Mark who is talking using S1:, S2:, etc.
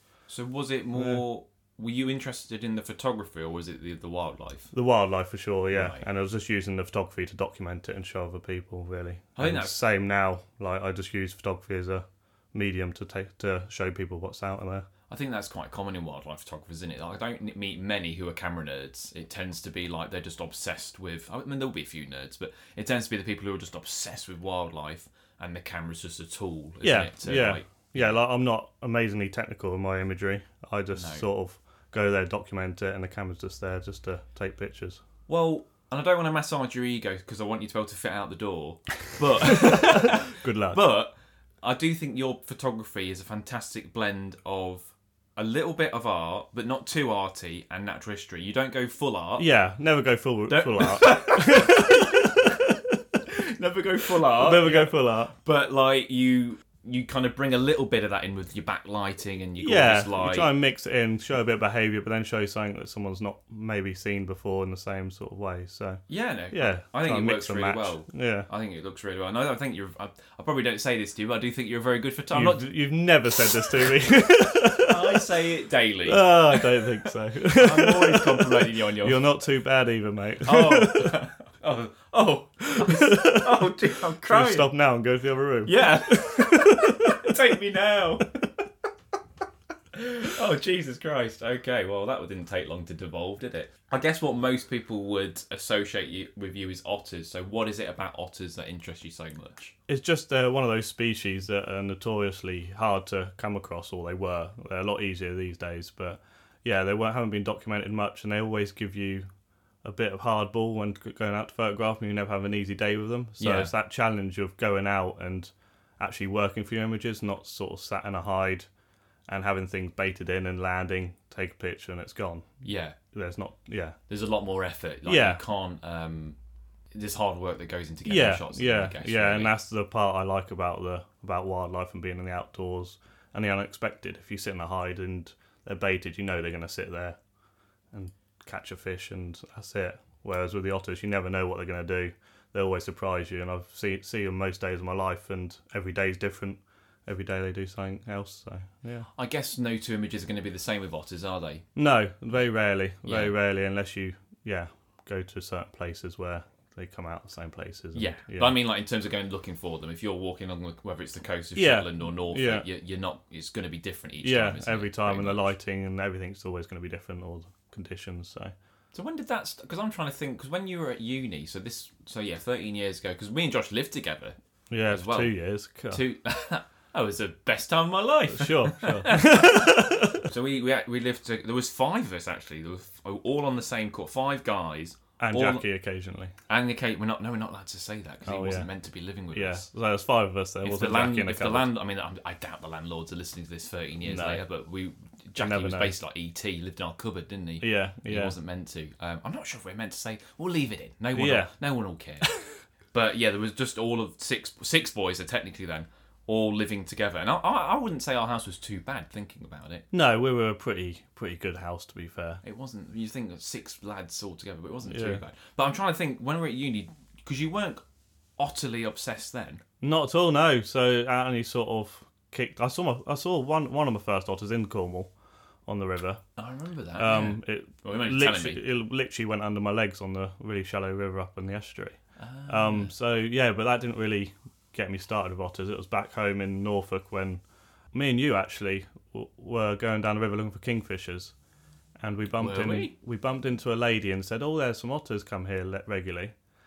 S1: So was it more? Were you interested in the photography or was it the, the wildlife?
S2: The wildlife for sure, yeah.
S1: Right.
S2: And I was just using the photography to document it and show other people, really.
S1: I think
S2: And
S1: that's-
S2: same now. Like I just use photography as a medium to take to show people what's out there.
S1: I think that's quite common in wildlife photographers, isn't it? Like, I don't meet many who are camera nerds. It tends to be like they're just obsessed with. I mean, there'll be a few nerds, but it tends to be the people who are just obsessed with wildlife, and the camera's just a tool, isn't
S2: yeah,
S1: it? to,
S2: yeah,
S1: like-
S2: yeah. Like I'm not amazingly technical in my imagery. I just
S1: No.
S2: sort of go there, document it, and the camera's just there just to take pictures.
S1: well, and I don't want to massage your ego because I want you to be able to fit out the door, but.
S2: Good luck.
S1: But I do think your photography is a fantastic blend of a little bit of art, but not too arty, and natural history. You don't go full art.
S2: yeah, never go full
S1: Don't-
S2: full art.
S1: Never go full art.
S2: never go full art.
S1: but like you you kind of bring a little bit of that in with your back lighting and your
S2: Yeah,
S1: gorgeous
S2: you
S1: light.
S2: try and mix it in, show a bit of behaviour, but then show something that someone's not maybe seen before in the same sort of way. So
S1: yeah, no,
S2: yeah,
S1: I think it
S2: try and
S1: works
S2: mix and
S1: really
S2: match.
S1: well.
S2: Yeah,
S1: I think it looks really well. And I don't think you're. I, I probably don't say this to you, but I do think you're a very good
S2: you've,
S1: photographer.
S2: you've never said this to me.
S1: I'm not. I say it daily.
S2: oh, I don't think so.
S1: I'm always complimenting you on your.
S2: You're not too bad either, mate.
S1: oh, oh, oh, oh, dear, I'm crying.
S2: Stop now and go to the other room.
S1: Yeah. take me now. oh, Jesus Christ. Okay, well, that didn't take long to devolve, did it? I guess what most people would associate you, with you is otters. So, what is it about otters that interests you so much?
S2: It's just uh, one of those species that are notoriously hard to come across, or they were. They're a lot easier these days, but yeah, they weren't, haven't been documented much, and they always give you a bit of hardball when g- going out to photograph, and you never have an easy day with them. So
S1: Yeah.
S2: it's that challenge of going out and actually working for your images, not sort of sat in a hide and having things baited in and landing, take a picture, and it's gone.
S1: Yeah,
S2: There's not, yeah.
S1: there's a lot more effort. Like,
S2: Yeah.
S1: You can't. Um, there's hard work that goes into getting
S2: yeah,
S1: shots. in,
S2: Yeah,
S1: I guess,
S2: yeah,
S1: really.
S2: and that's the part I like about the about wildlife and being in the outdoors and the unexpected. If you sit in a hide and they're baited, you know they're going to sit there and catch a fish, and that's it. Whereas with the otters, you never know what they're going to do. They always surprise you, and I've see see them most days of my life, and every day is different. Every day they do something else. So yeah,
S1: I guess no two images are going to be the same with otters, are they?
S2: no, very rarely, very
S1: Yeah.
S2: rarely, unless you yeah go to certain places where they come out the same places. And,
S1: Yeah. but I mean, like in terms of going looking for them. If you're walking on, the- whether it's the coast of
S2: Yeah.
S1: Shetland or Norfolk,
S2: Yeah.
S1: you're, you're not. It's going to be different each
S2: yeah
S1: time. isn't
S2: every
S1: it?
S2: time
S1: Pretty
S2: and the
S1: much.
S2: lighting and everything's always going to be different or the conditions so
S1: So when did that? Because I'm trying to think. Because when you were at uni, so this, so yeah, 13 years ago. Because me and Josh lived together.
S2: yeah
S1: As
S2: for
S1: well.
S2: two years God.
S1: Two. that was the best time of my life.
S2: sure sure
S1: so we we, act- we lived. To, there was five of us actually. There were oh, all on the same court. Five guys.
S2: and
S1: all,
S2: jackie occasionally
S1: And the Kate. We're not. No, we're not allowed to say that because
S2: Oh,
S1: he wasn't
S2: yeah.
S1: meant to be living with
S2: yeah
S1: us.
S2: so there's five of us there
S1: If
S2: wasn't
S1: the, land,
S2: jackie in a
S1: if the
S2: cupboard
S1: land, I mean, I, I doubt the landlords are listening to this 13 years
S2: No.
S1: later, but we, Jackie
S2: never
S1: was
S2: know.
S1: basically like ET, lived in our cupboard, didn't he?
S2: yeah
S1: He
S2: yeah
S1: wasn't meant to. Um, I'm not sure if we're meant to say. We'll leave it in. No one.
S2: Yeah.
S1: Will, no one will care. but yeah, there was just all of six six boys. Are technically then all living together, and I, I, I wouldn't say our house was too bad. Thinking about it,
S2: no we were a pretty pretty good house to be fair
S1: it wasn't. You think of six lads all together, but it wasn't
S2: Yeah.
S1: too bad. But I'm trying to think when we were at uni because you weren't utterly obsessed then.
S2: not at all no so i only sort of kicked i saw my i saw one one of my first otters in cornwall on the river
S1: I remember that.
S2: um it
S1: yeah. well, you weren't telling
S2: literally,
S1: me.
S2: it literally went under my legs on the really shallow river up in the estuary.
S1: Ah.
S2: um, so yeah, but that didn't really get me started with otters. It was back home in Norfolk when me and you actually w- were going down the river looking for kingfishers, and we bumped
S1: Were
S2: in.
S1: we?
S2: bumped into a lady and said, "Oh, there's some otters come here le- regularly."